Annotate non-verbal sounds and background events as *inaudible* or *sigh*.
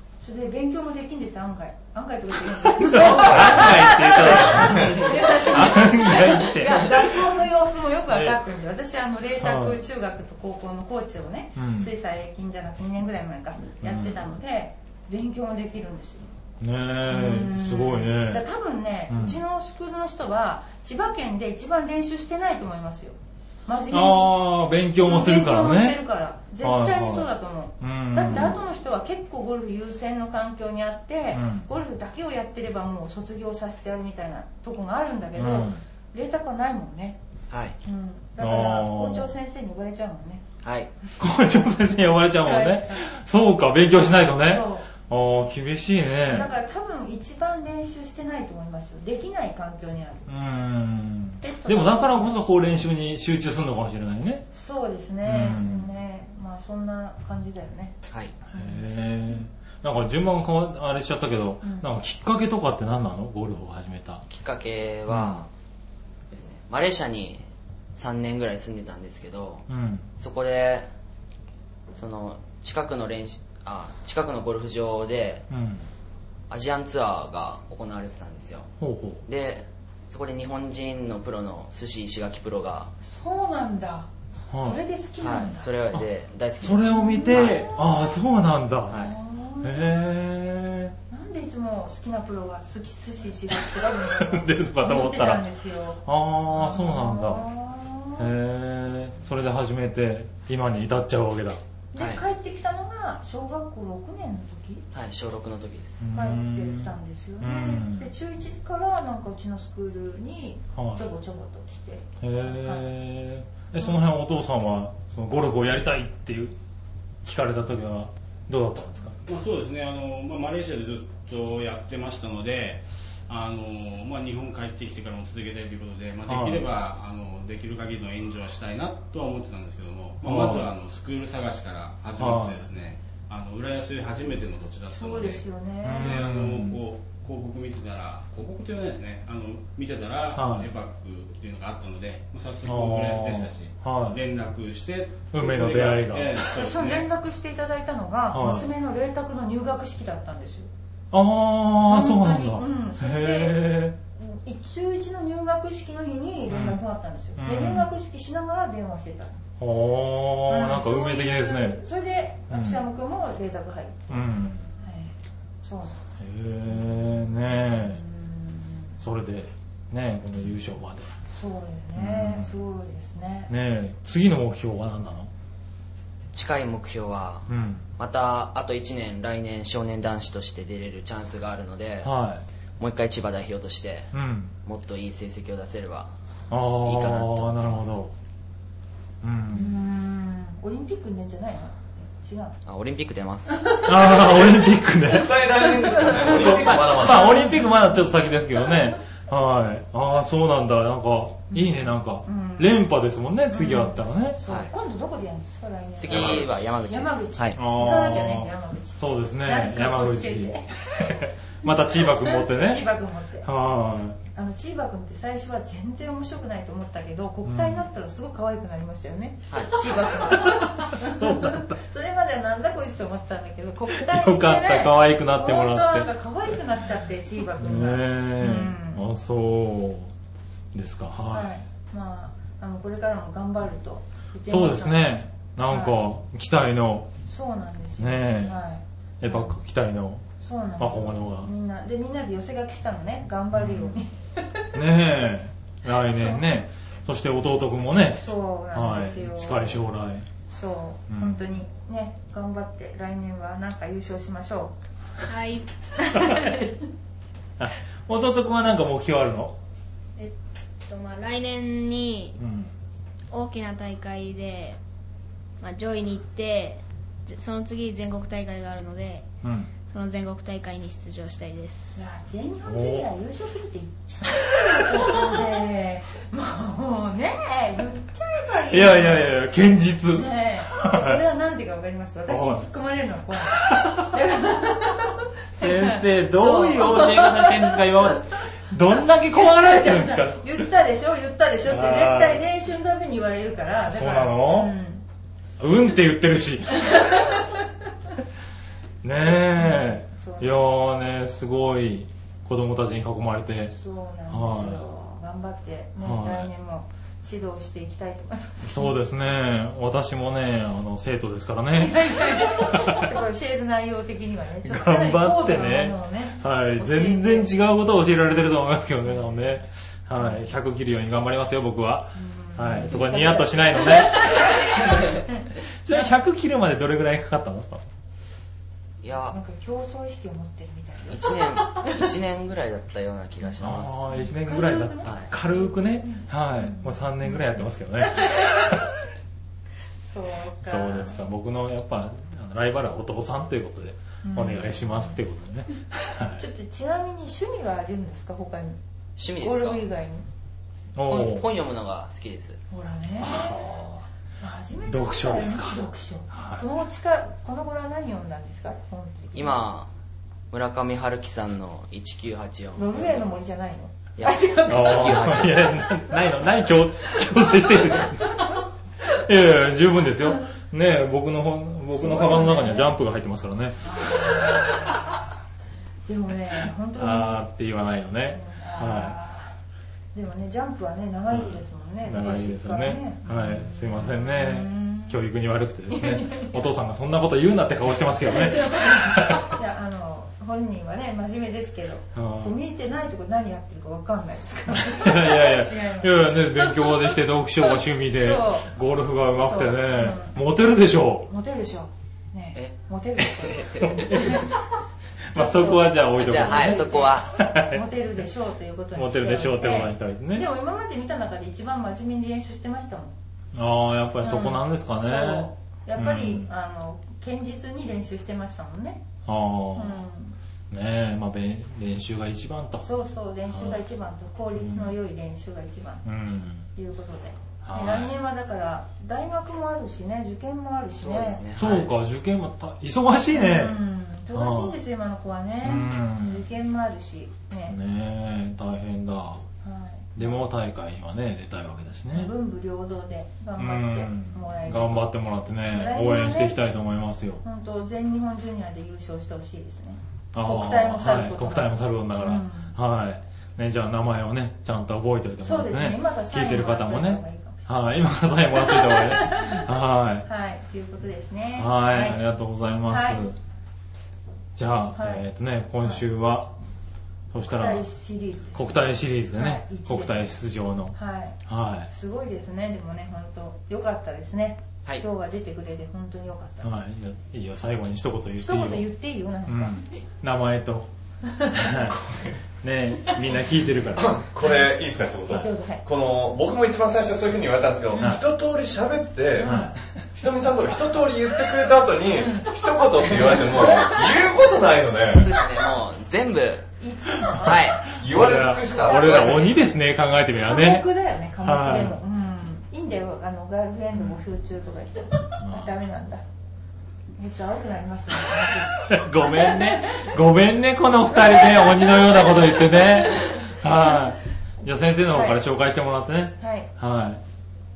それで勉強もできんですよ、案 *laughs* 外。案外とか案外って言っち言っゃて *laughs* 案外っていや、学校の様子もよく分かってるんで、私、あの、麗澤中学と高校のコーチをねうん、つい最近じゃなくて2年ぐらい前か、やってたので、勉強もできるんですよ。ねえ、すごいだね。から多分ね、うんうちのスクールの人は、千葉県で一番練習してないと思いますよ。真面目に。ああ、勉強もするから勉強もしてるね。から絶対にそうだと思う、はいはいうんだって後の人は結構ゴルフ優先の環境にあって、うんゴルフだけをやってればもう卒業させてやるみたいなとこがあるんだけど、うん麗沢はないもんね、はい。うん、だからあー校長先生に呼ばれちゃうもんねはい。校長先生に呼ばれちゃうもんはいね。そうか、勉強しないとね。あそうあー、厳しいだね。から多分一番練習してないと思いますよできない環境にあるうんテス。トでもだからこそこう練習に集中するのかもしれないね。そうですね、うんねまあそんな感じだよねはい。へえ。なんか順番変わあれしちゃったけど、うんなんかきっかけとかって何なのゴルフを始めた。きっかけは、ですね、マレーシアに3年ぐらい住んでたんですけど、うん。そこで、その、近くの練習、あ、近くのゴルフ場で、うん。アジアンツアーが行われてたんですよ。ほうほで、そこで日本人のプロの寿司石垣プロが、そうなんだ、う。はいそれで好きなはんい、だ、それで大好きそれを見て、はいああ、そうなんだ。はいあーへなんでいつも好きなプロは好き寿司しがってた *laughs* の出るかと思ったら思ってたんですよー。ああ、そうなんだ。だへえ。それで初めて今に至っちゃうわけだ。で帰ってきたのが小学校6年の時はい、小6の時です。帰ってきたんですよねうんで中1からなんかうちのスクールにはいちょこちょこと来て、へえ。え、その辺お父さんは、そのゴルフをやりたいっていう、聞かれた時は、どうだったんですかまあ、そうですねあの、まあ、マレーシアでずっとやってましたので、あのまあ、日本帰ってきてからも続けたいということで、まあ、はでいきれば、あのできる限りの援助はしたいなとは思ってたんですけども、まあ、はいまずはあのスクール探しから始まってですね、あの浦安より初めての土地だったそのうで。ですよでね、あうのんこう広告見てたら広告って言わないですねあの見てたら、はいエバックっていうのがあったのでもう早速浦安でしたし、あーはい連絡して運命の出会いがええそうでです *laughs* その連ね絡していただいたのがはい娘の麗沢の入学式だったんですよああ、そうな本当にうんんそだ。れでへ中1の入学式の日に連絡があったんですよ、うんでうん入学式しながら電話してたえ。おー、なんか運命的ですね。そういうそれでうん秋山君も麗沢入って、うん。そうなんですへえ、ねえう。んそれで、ねえ、この優勝まで。そうだよね、うんそうですねねえ、次の目標は何なの近い目標は、うん。またあと1年、来年少年男子として出れるチャンスがあるので、はもう一回千葉代表として、い。うん。もっといい成績を出せれば、ああいいかなと思ってますなるほど。う。うんんオリンピックに出るんじゃないの違う。あオリンピック出 *laughs* ます。ああ、オリンピックね絶。対来年ですからね。オリンピックまだ *laughs* ままあ、オだ。リンピックまだちょっと先ですけどね。はい。ああ、そうなんだ。なんか、いいね、なんかうん。連覇ですもんね、次あったらね。そうはい今度どこでやるんですか、来年。次は山口です。山口はい。行かなきゃね、ああ、山口。そうですなんね、か山こうつけ口て。 *laughs* またチーバくん持ってチーね。バくん持って。はあの、チーバくんって最初は全然面白くないと思ったけど、国体になったらすごく可愛くなりましたよね。はいチーバくん。 *laughs* そうなんだ。それまではなんだこいつと思ってたんだけ *laughs* ど、国体してねよかった可愛くなってもらって本当なんか可愛くなっちゃって、チーバくい。んが。ねうえ。あそうですか。は。はいまあ、あの、これからも頑張ると言っい。てましたそうです。ね。なんか、期待の、そうなんですよ。ねえはい。え、バック期待の。そうなんですあ本物がみんなでみんなで寄せ書きしたのね頑張るように、ねえ。来年ね。そして弟くんもね。 *laughs* そうなはんですよ、い。近い将来。そう、うん本当にね頑張って来年はなんか優勝しましょはい。あ弟くんはなんか目標あるのえっと、まあ来年にうん。大きな大会で、まあ上位に行って、ぜその次全国大会があるので、うん。その全国大会に出場したいですうい。や全日本ジュニア優勝するって言っちゃうねもうね言っちゃえばいいいやいやいや、堅実。ねえそれは何でか分かります私に突っ込まれるのは怖い *laughs* 先生、どういう教え方してるんですか、今まで。どんだけ *laughs* 怖がられてるんですか。言ったでしょ言ったでしょって絶対練習のために言われるからだからそうなのうんうんって言ってるし。 *laughs* ねそうえ。いやーね、すごい子供たちに囲まれて。そうなんですよ、は頑張って、ねはい来年も指導していきたいと思いま *laughs* す。そうですね。私もね、あの、生徒ですからね。だから教える内容的にはね、かな頑り張って高度なねものを。は教い。えて全然違うことを教えられてると思いますけどね。なので、はい。100切るように頑張りますよ、僕は。はい。そこはニヤッとしないの *laughs* ね。それ100切るまでどれぐらいかかったのいなんや、か競争意識を持ってるみたいな。 1年、1年ぐらいだったような気がしあまあ、1年ぐらいだった。軽くね。はい。もう3年ぐらいやってますけどね。そうか。そうですか。僕のやっぱ、あのライバルはお父さんということで、お願いしますっていうことでね。はちょいっとちなみに趣味があるんですか他に。す。趣味でゴすルフ以か外に。お本ー本読むのが好きです。ほらね。あ初めて読書ですか読書。はいこの近この頃は何読んだんですか本当に今、村上春樹さんの1984。ノルウェーの森じゃないのいやあ、違うーか。あー。いや、なないの、ない強、強 *laughs* 制してる。いやいやいや、十分ですよ。ねえ僕の本、僕のカバンの中にはジャンプが入ってますからね。でもね、本当に。あーって言わないのね。はあーでもね、ジャンプはね、長いですもんね。い。長いですよね。 *laughs* 昔からはい。すいませんうねん。教育に悪くてですね。お父さんがそんなこと言うなって顔してますけどね。 *laughs* いや、あの、本人はね、真面目ですけど、あー見てないとこ何やってるかわかんないですから。い *laughs* やい違いやいや、いますやいやね、勉強ができて、読書が趣味でそう、ゴルフが上手くてね、モテるでしょモテるでしょ。ねえモテるでしう。まあそこはじゃあ置いとくじゃあ、はい、そこは。はょ。いモテるでしょうということにモテるでしょうってことにしてたおいてねでも今まで見た中で一番真面目に練習してましたもん。ああ、やっぱりそこなんですかね。そうやっぱり、うんあの、堅実に練習してましたもんね。うあんあ、ねえ、まあべ練習が一番と。そうそう、練習が一番と、効率の良い練習が一番うん。ということで。はい来年はだから、大学もあるしね、受験もあるしね。そうですね。そうか、受験もた忙しいうね。ん。忙しいんですよ、今の子はねうん。受験もあるし、ね。ねえ、大変だ。はデモ大会にはね、出たいわけだしい。ね。文武両道で頑う張ってんもらえる。頑張ってもらってね、来年応はね援していきたいと思いますよ。本当全日本ジュニアで優勝してほしいですね。あー国体もさることながらはい、国体もさることながら、はい、ね、じゃあ名前をねちゃんと覚えておいてもらそってうでねすね今からサイン聞いてる方ももらっといた方がいいねかもしはい今からサインもらっていた方がいいねははい、ということですいね。はいありがとうございます、はいじゃあ、はいえっ、とね今週は、そしたら国体シリーズ。国体シリーズでね、はい一国体出場のはい。はすごいですね、でもね、本当良かったですね。はい今日は出てくれて本当に良かった。い、はいいや、いいよ最後に一言言っていい一よ *laughs* 言言っていいよ、なんうか。ん、名前とはいねえ、みんな聞いてるから。これ、いいですか、仕事。どうぞはいこの、僕も一番最初そういう風に言われたんですけど、ん一通り喋ってん、ひとみさんとか一通り言ってくれた後に、一言って言われても、言うことないよそうでね。すね、もう全部。はい。言われ尽くした。俺ら俺ら鬼ですね、考えてみれば科ね。目だよね科目でも、はいうんいいんだよあのガールフレンド募集中とか言ってもダメなんだめっちゃ青くなりましたね *laughs* ごめんね。ごめんね、この二人 *laughs* ね、鬼のようなこと言ってね。はい。じゃあ先生の方から紹介してもらってね。はいは